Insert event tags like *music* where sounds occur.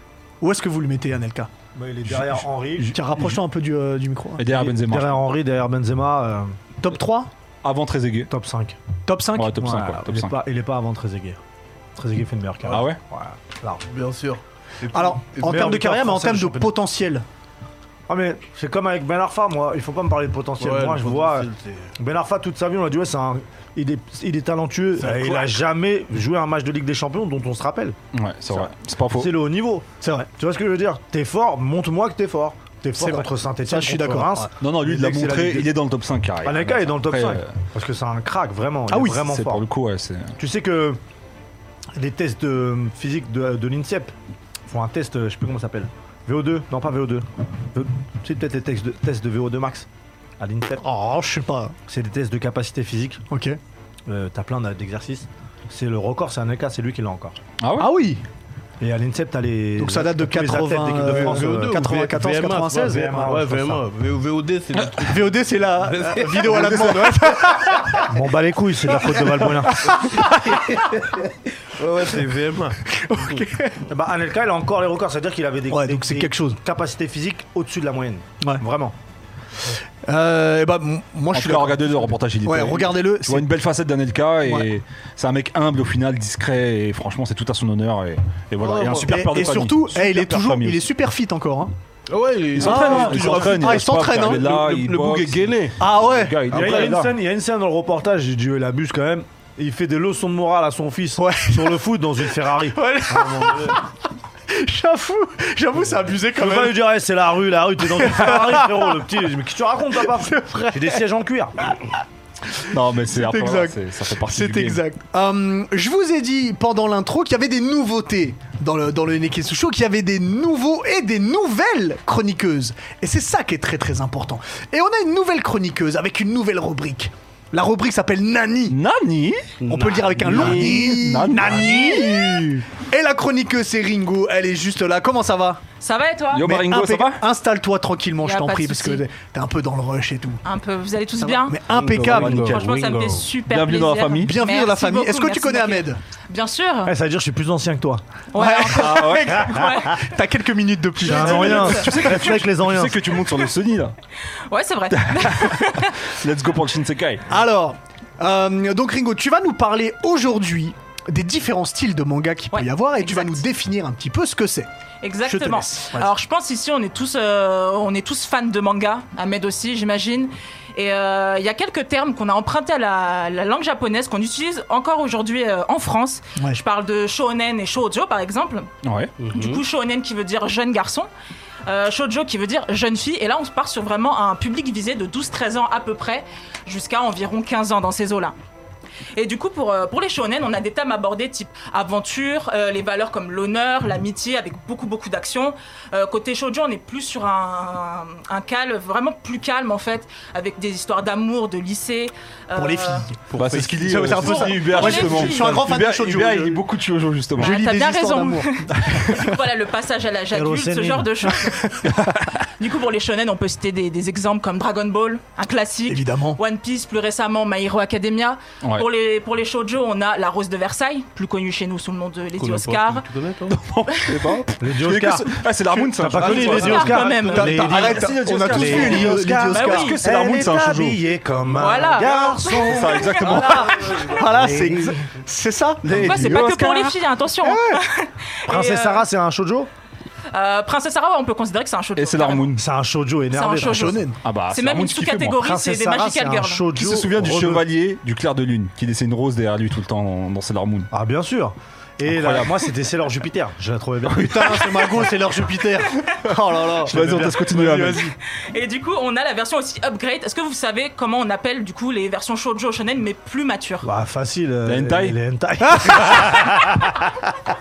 où est-ce que vous le mettez, Anelka Bah, il est derrière Henri. Tiens, rapproche-toi un peu du, euh, du micro. Et derrière Benzema. Derrière Henri, derrière Benzema, euh, Top 3 Avant Trezeguet. top 5. Top 5 Ouais, top 5. ouais, top il, 5. Est pas, il est pas avant Trezeguet. Trezeguet fait une meilleure carrière. Ah ouais large. Bien sûr. Et puis- Alors, et en puis- termes de buteur carrière, mais en français termes du de championnat. potentiel. Ah, mais c'est comme avec Ben Arfa, moi, il faut pas me parler de potentiel. Ouais, moi, le je vois. potentiel, c'est- Ben Arfa, toute sa vie, on a dit, ouais, c'est un- il, est, il est talentueux. un Euh, il a crack. jamais joué un match de Ligue des Champions dont on se rappelle. Ouais, c'est vrai. C'est pas faux. C'est le haut niveau. Oh. C'est vrai. Tu vois ce que je veux dire T'es fort, montre-moi que t'es fort. T'es fort C'est vrai. contre Saint-Etienne. Ça, je suis d'accord. Non, non, lui, Mais il l'a dès que c'est la montré. Ligue des- Il est dans le top 5. carré. Anelka est dans le top Après, 5. euh, Parce que c'est un crack, vraiment. Il Ah est oui, vraiment C'est fort. pour le coup, ouais. Ah c'est- Tu sais que les tests de euh, physique de, de l'INSEP font un test, euh, je sais plus comment ça s'appelle. VO2 Non, pas VO2. V- Tu sais peut-être les tests de, tests de VO2 max à l'INSEP. Oh, je sais pas. C'est des tests de capacité physique. Ok. Euh, T'as plein d'exercices. C'est le record, c'est Anelka, c'est lui qui l'a encore. Ah ouais Ah oui Et à l'INSEP, t'as les. Donc ça date de tous les athlètes 80, d'équipe de France, euh, euh, 94, VMA, 96. ouais, VMA, ouais, je pense VMA. VOD, c'est le truc. VOD, c'est *laughs* la euh, vidéo à la demande. Bon, bah les couilles, c'est de la faute de Valbuena. Ouais, ouais, c'est VMA. *laughs* bah, Anelka, il a encore les records, c'est-à-dire qu'il avait des, Ouais, des- donc c'est des quelque chose. capacités physiques au-dessus de la moyenne. Ouais. Vraiment. Euh, et bah, m- moi, je suis En tout cas, d'accord. regardez le reportage. il est Ouais, pas- regardez-le. Tu vois c'est- une belle facette d'Anelka et Ouais. c'est un mec humble au final, discret et franchement c'est tout à son honneur et, et voilà. Ouais, et un ouais. super et, père de et famille. surtout, Super eh, il est père de toujours, famille il est aussi. super fit encore. hein. Ouais, il est- Il s'entraîne, Ah, hein, il il s'entraîne, s'entraîne, ah, il se tape, s'entraîne, hein. il est là, il le bouc boxe, est gainé. Ah Le ouais. *laughs* gars, il- Il y, a, après, il y a une là. scène, il y a une scène dans le reportage, j'ai dû l'abuse quand même. Il fait des leçons de morale à son fils sur le foot dans une Ferrari. J'avoue, j'avoue, c'est abusé Je quand peux pas même. lui dire, Eh, c'est la rue, la rue, t'es dans une Ferrari, frérot. Le petit, mais qu'est-ce que tu racontes, papa J'ai des sièges en cuir. Non mais c'est après, voilà, exact. Oh c'est- ça fait partie du C'est game. exact. Hum, je vous ai dit pendant l'intro qu'il y avait des nouveautés dans le, E dans le Neketsu Show, qu'il y avait des nouveaux et des nouvelles chroniqueuses. Et c'est ça qui est très très important. Et on a une nouvelle chroniqueuse avec une nouvelle rubrique. La rubrique s'appelle Nani. Nani On peut le dire avec un long Nani. Nani. Et la chroniqueuse, c'est Ringo. Elle est juste là. Comment ça va Ça va et toi Yo Mais Baringo, ça va impeccable. Installe-toi tranquillement, Y a je t'en pas de prie, parce que souci. t'es un peu dans le rush et tout. Un peu, vous allez tous bien Mais impeccable. Nickel. Franchement, ça me fait Bingo. super bah, oh. Bienvenue plaisir. dans la famille. Bienvenue Merci dans la famille. beaucoup, Est-ce que tu merci connais d'accueillir. Ahmed Bien sûr. Ouais, ça veut dire que je suis plus ancien que toi. Ouais, Ah *laughs* ouais T'as quelques minutes de plus. J'ai un Orient. Tu sais que avec les Tu Orients. sais que tu montes sur le Sony là. ouais c'est *laughs* vrai. Let's go pour le Shinsekai. Alors, euh, donc Ringo, tu vas nous parler aujourd'hui des différents styles de manga qu'il peut Ouais, y avoir et tu vas exact. nous définir un petit peu ce que c'est. Exactement. laisse. Vas-y. Alors je pense ici on est tous euh, on est tous fans de manga, Ahmed aussi j'imagine. Et euh, il y a quelques termes qu'on a empruntés à la, la langue japonaise qu'on utilise encore aujourd'hui euh, en France. Ouais. Je parle de shonen et shoujo par exemple. Ouais. Du Mhm. coup shonen qui veut dire jeune garçon. euh, shoujo qui veut dire jeune fille et là on part sur vraiment un public visé de 12-13 ans à peu près jusqu'à environ 15 ans dans ces eaux-là. Et du coup, pour, euh, pour les shonen, on a des thèmes abordés type aventure, euh, les valeurs comme l'honneur, Mhm. l'amitié, avec beaucoup, beaucoup d'action. Euh, côté shoujo, on est plus sur un, un calme, vraiment plus calme en fait, avec des histoires d'amour, de lycée. Pour euh, les filles. Bah, c'est ce qu'il dit. C'est euh, un peu ce ça. qu'il dit, Hubert, Moi, je- justement. je suis un grand fan de Hubert- shoujo. Hubert, Je- il dit beaucoup de shoujo, justement. Je Ah, lis t'as des bien histoires raison. d'amour. voilà le passage à l'âge adulte, ce Erosénine. genre *laughs* de choses. du coup, pour les shonen, on peut citer des, des exemples comme Dragon Ball, un classique. Évidemment. One Piece, plus récemment My Hero Academia. Ouais. Pour, les, pour les shoujo, on a La Rose de Versailles, plus connue chez nous sous le nom de Lady Oscar. Tu connais, toi Je sais pas. Les Je connais que Oscars. ce- Ah, c'est l'Armoun, ça. T'as pas connu les Oscars, Oscars quand même. T'as- Les- t'as- Arrête, les- on a tous les- vu les- les Oscars. Bah oui. Est-ce que c'est l'Armoun, c'est un shoujo comme Voilà. garçon. C'est ça, exactement. Voilà, Ah c'est exa- c'est ça. Ouais, c'est pas que pour les filles, hein, attention. Princesse euh, Sarah, c'est un shoujo Euh, Princesse Sarah, on peut considérer que c'est un shoujo. Et c'est l'Armoun. C'est un shoujo énervé. C'est un shoujo. Shonen. Ah bah, C'est même Armoun une qui fait, moi. sous-catégorie, c'est Princesse des Sarah, c'est Magical un Girls. shoujo. Qui se souvient du Rode- chevalier du clair de lune qui dessine une rose derrière lui tout le temps dans, dans Sailor Moon Ah, bien sûr. Et là, Incroyable. moi, c'était Sailor Jupiter. Je la trouvais bien. Putain, c'est Margot, c'est leur *laughs* Jupiter. Oh là là. Vas-y, on laisse continuer. Ahmed. Et du coup, on a la version aussi upgrade. Est-ce que vous savez comment on appelle du coup les versions shoujo shonen mais plus matures Bah, facile. euh, Les hentai Les hentai.